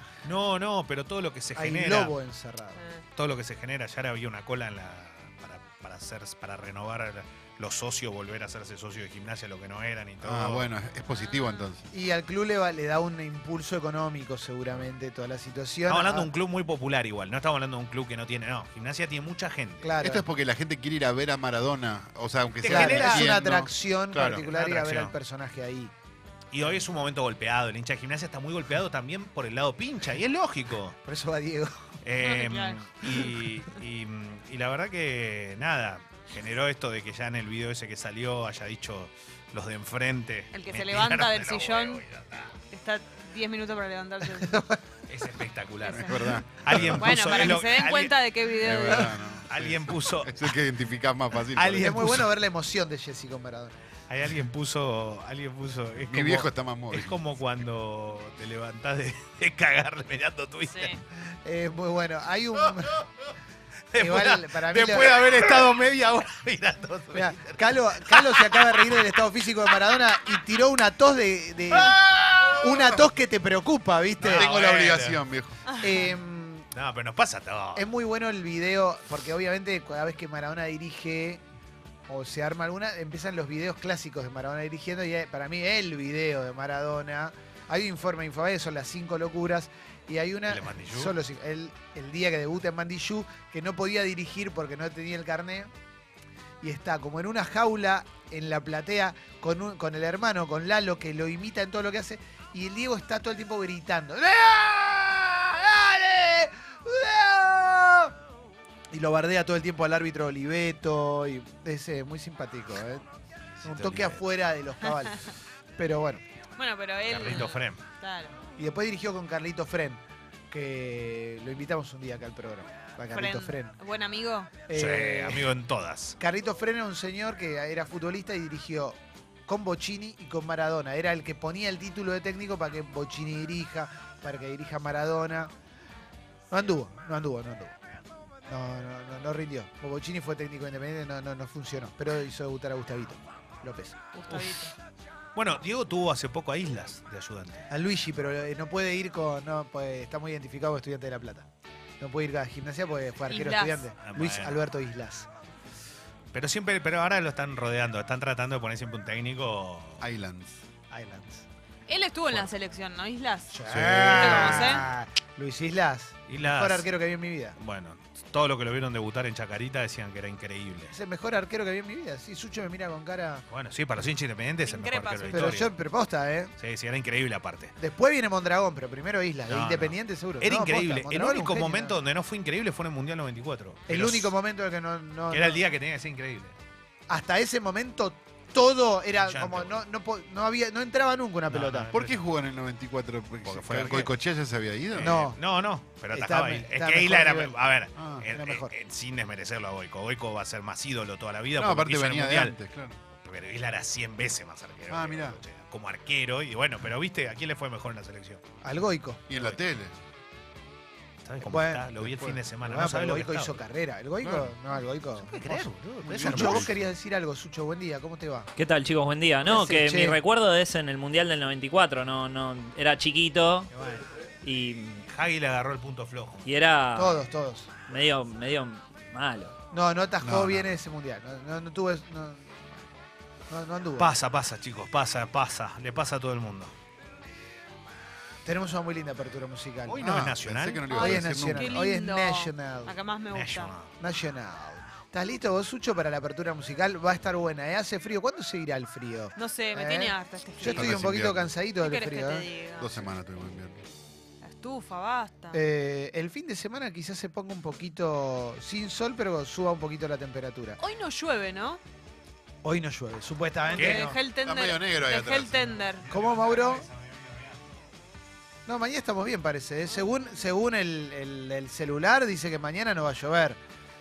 No, no, pero todo lo que se Hay genera, lobo encerrado. Eh, todo lo que se genera, ya había una cola en la, para, para hacer, para renovar los socios, volver a hacerse socios de gimnasia, lo que no eran y todo. Ah, bueno, es es positivo Ah. entonces. Y al club le, va- le da un impulso económico, seguramente, toda la situación. Estamos hablando Ah, de un club muy popular igual, no estamos hablando de un club que no tiene, no, gimnasia tiene mucha gente. Claro. Esto es porque la gente quiere ir a ver a Maradona. O sea, aunque Te sea. Claro, genera es una yendo. atracción Claro, particular una ir a ver atracción. al personaje ahí. Y hoy es un momento golpeado. El hincha de gimnasia está muy golpeado también por el lado pincha, y es lógico. Por eso va Diego. Eh, Claro. y, y- y la verdad que nada, generó esto de que ya en el video ese que salió haya dicho los de enfrente. El que "Me se levanta tiraron del de los sillón". huevos", y ya está. Está 10 minutos para levantarse. Es espectacular. Ese. Es verdad. Alguien puso. bueno, para es que lo- se den alguien- cuenta de qué video Es es. verdad, ¿no? Alguien Sí. puso. Es el que identificás más fácil. Alguien- Es muy puso- bueno ver la emoción de Jesse con Maradona. Ahí alguien puso. Alguien puso. Es Mi como- viejo está más móvil. Es como cuando te levantás de, de cagar mirando Sí. Twitter. Es muy bueno. Hay un. Después, Igual, para mí después lo- de haber estado media hora mirando Twitter. Mirá, Calo, Calo se acaba de reír del estado físico de Maradona y tiró una tos de. de- ¡Ah! una tos que te preocupa, ¿viste? No, Tengo la Ah, bueno. obligación, viejo. Ah. Em, No, pero nos pasa todo. Es muy bueno el video, porque obviamente cada vez que Maradona dirige o se arma alguna, empiezan los videos clásicos de Maradona dirigiendo y eh, para mí el video de Maradona. Hay un informe Infobae, son las cinco locuras y hay una ¿El de Mandiyú? solo cinco. el, el día que debuta en Mandiyú que no podía dirigir porque no tenía el carné y está como en una jaula en la platea con, un- con el hermano, con Lalo que lo imita en todo lo que hace y el Diego está todo el tiempo gritando. ¡Ah! ¡Dale! ¡Ah! Y lo bardea todo el tiempo al árbitro Oliveto. Y es eh, muy simpático, ¿eh? Un toque afuera de los caballos. Pero bueno. Bueno, pero él. Carlito Frem. Claro. Y después dirigió con Carlito Fren, que lo invitamos un día acá al programa. A Carlito Fren. Fren, Buen amigo. Eh, Sí, amigo en todas. Carlito Fren era un señor que era futbolista y dirigió con Bocini y con Maradona. Era el que ponía el título de técnico para que Bocini dirija, para que dirija Maradona. No anduvo, no anduvo, no anduvo. No, no, no, no rindió. Bocini fue técnico independiente, no, no, no funcionó. Pero hizo debutar a Gustavito López. Gustavito. Bueno, Diego tuvo hace poco a Islas de ayudante. A Luigi, pero eh, no puede ir con. No, puede- está muy identificado como estudiante de La Plata. No puede ir a gimnasia porque fue arquero Islas. estudiante. Ah, Luis bueno. Alberto Islas. Pero siempre, pero ahora lo están rodeando, están tratando de poner siempre un técnico. Islands. Islands. Él estuvo en la selección, ¿no? Islas. Ah, Luis Islas. Islas. Mejor arquero que vi en mi vida. Bueno, todo lo que lo vieron debutar en Chacarita decían que era increíble. Es el mejor arquero que vi en mi vida. Sí, Sucho me mira con cara. Bueno, sí, para los hinchas independientes es el mejor Increpa, arquero de la Pero historia. yo, pero posta, ¿eh? Sí, sí, era increíble aparte. Después viene Mondragón, pero primero Islas. de No, no. Independiente seguro. Era No, posta, increíble. el Mondragón único un genio, momento ¿no? donde no fue increíble fue en el Mundial 94. que El los- único momento en el que no. no- que era el día que tenía que ser increíble. Hasta ese momento todo era Brillante, como. No, boludo. no, po- no había, no entraba nunca una No, pelota. no, ¿Por qué jugó en el 94? Porque, Porque se- fue arquero. Goicoechea ya se había ido. Eh, No. No, no, pero Está atajaba me- Isla. está Es que Isla mejor era. nivel. A ver, Ah, eh, era eh, mejor. eh, sin desmerecerlo a Goico. Goico va a ser más ídolo toda la vida. No, porque aparte hizo el venía de Mundial. antes, claro. Pero Isla era 100 veces más arquero. Ah, que mirá. Goicoechea, Como arquero, y bueno, pero viste, ¿a quién le fue mejor en la selección? Al Goico. Y en la tele. ¿Sabes cómo Bueno, está? Lo vi el después. fin de Bueno, semana. No pero sabés el lo que Goico está, hizo boludo. carrera. El Goico. Claro. No, el Goico. ¿Puede creer, boludo? Muy Es bien, Sucho, hermoso. vos querías decir algo, Sucho, buen día, ¿cómo te va? ¿Qué tal chicos? Buen día. ¿Qué No, hace, que che? mi recuerdo es en el Mundial del 94, no, no, era chiquito y, Hagi le agarró el punto flojo. y Ah. era Todos, todos. medio, medio malo. No, no atajó No, no, bien no. ese mundial. No, no, no tuve. No, no, no anduvo. Pasa, pasa, chicos, pasa, pasa. Le pasa a todo el mundo. Tenemos una muy linda apertura musical. Hoy no es nacional. Ah, pensé que no lo iba a Hoy es decir nunca. nacional. Qué Hoy es lindo. national. Acá más me gusta. National. National. Ah, ¿Estás listo vos, Sucho, para la apertura musical? Va a estar buena, ¿eh? Hace frío. ¿Cuándo se irá el frío? No sé, me Eh, tiene harta este Yo frío. estoy Están un poquito desinviando. cansadito ¿Qué del querés que frío, te ¿eh? diga? Dos semanas tuvimos invierno. La estufa, basta. Eh, El fin de semana quizás se ponga un poquito sin sol, pero suba un poquito la temperatura. Hoy no llueve, ¿no? Hoy no llueve, supuestamente. ¿Qué? Dejé No. el Está medio tender. negro ahí Dejé el atrás. tender. ¿Cómo, Mauro? No, mañana estamos bien, parece. ¿eh? Según, según el, el- el celular, dice que mañana no va a llover.